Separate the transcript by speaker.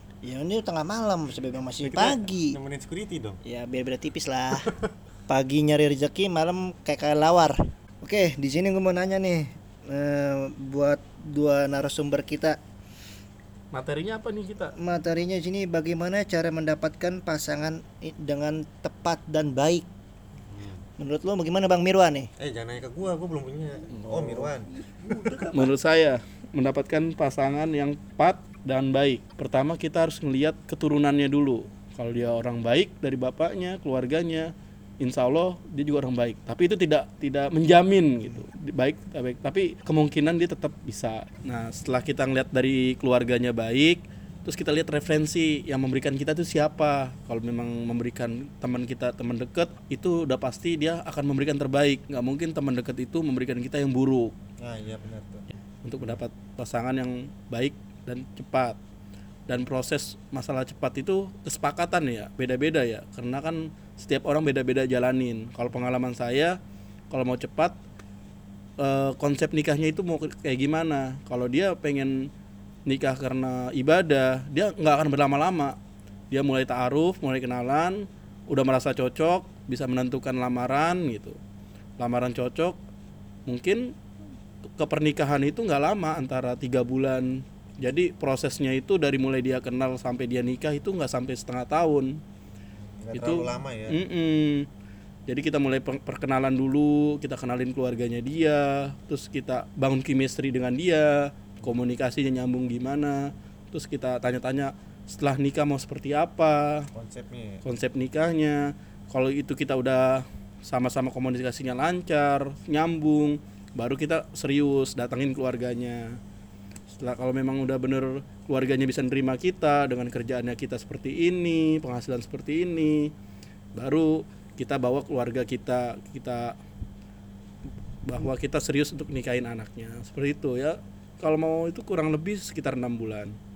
Speaker 1: Ya ini tengah malam sebenarnya masih
Speaker 2: Kita
Speaker 1: pagi.
Speaker 2: Nemenin security dong.
Speaker 1: Ya biar beda tipis lah. Pagi nyari rezeki, malam kayak kayak lawar. Oke, di sini gue mau nanya nih eh, buat dua narasumber kita.
Speaker 3: Materinya apa nih kita?
Speaker 1: Materinya di sini bagaimana cara mendapatkan pasangan dengan tepat dan baik. Menurut lo bagaimana Bang Mirwan nih?
Speaker 2: Eh jangan nanya ke gua, gua belum punya. Oh Mirwan.
Speaker 3: Menurut saya mendapatkan pasangan yang tepat dan baik. Pertama kita harus ngelihat keturunannya dulu. Kalau dia orang baik dari bapaknya, keluarganya, insya Allah dia juga orang baik. Tapi itu tidak tidak menjamin gitu. Baik, baik. Tapi kemungkinan dia tetap bisa. Nah setelah kita ngeliat dari keluarganya baik, terus kita lihat referensi yang memberikan kita itu siapa. Kalau memang memberikan teman kita teman dekat, itu udah pasti dia akan memberikan terbaik. Nggak mungkin teman dekat itu memberikan kita yang buruk
Speaker 2: Nah iya benar tuh.
Speaker 3: untuk mendapat pasangan yang baik dan cepat dan proses masalah cepat itu kesepakatan ya beda-beda ya karena kan setiap orang beda-beda jalanin. Kalau pengalaman saya kalau mau cepat eh, konsep nikahnya itu mau kayak gimana? Kalau dia pengen nikah karena ibadah dia nggak akan berlama-lama. Dia mulai taaruf mulai kenalan udah merasa cocok bisa menentukan lamaran gitu. Lamaran cocok mungkin ke pernikahan itu nggak lama antara tiga bulan. Jadi prosesnya itu dari mulai dia kenal sampai dia nikah itu nggak sampai setengah tahun
Speaker 2: Nggak
Speaker 3: Itu-
Speaker 2: lama ya.
Speaker 3: Mm-mm. jadi kita mulai per- perkenalan dulu kita kenalin keluarganya dia terus kita bangun chemistry dengan dia komunikasinya nyambung gimana terus kita tanya-tanya setelah nikah mau seperti apa
Speaker 2: Konsepnya. ya.
Speaker 3: konsep nikahnya kalau itu kita udah sama-sama komunikasinya lancar nyambung baru kita serius datangin keluarganya setelah kalau memang udah bener keluarganya bisa nerima kita dengan kerjaannya kita seperti ini penghasilan seperti ini baru kita bawa keluarga kita kita bahwa kita serius untuk nikahin anaknya. Seperti itu ya. Kalau mau itu kurang lebih sekitar enam bulan.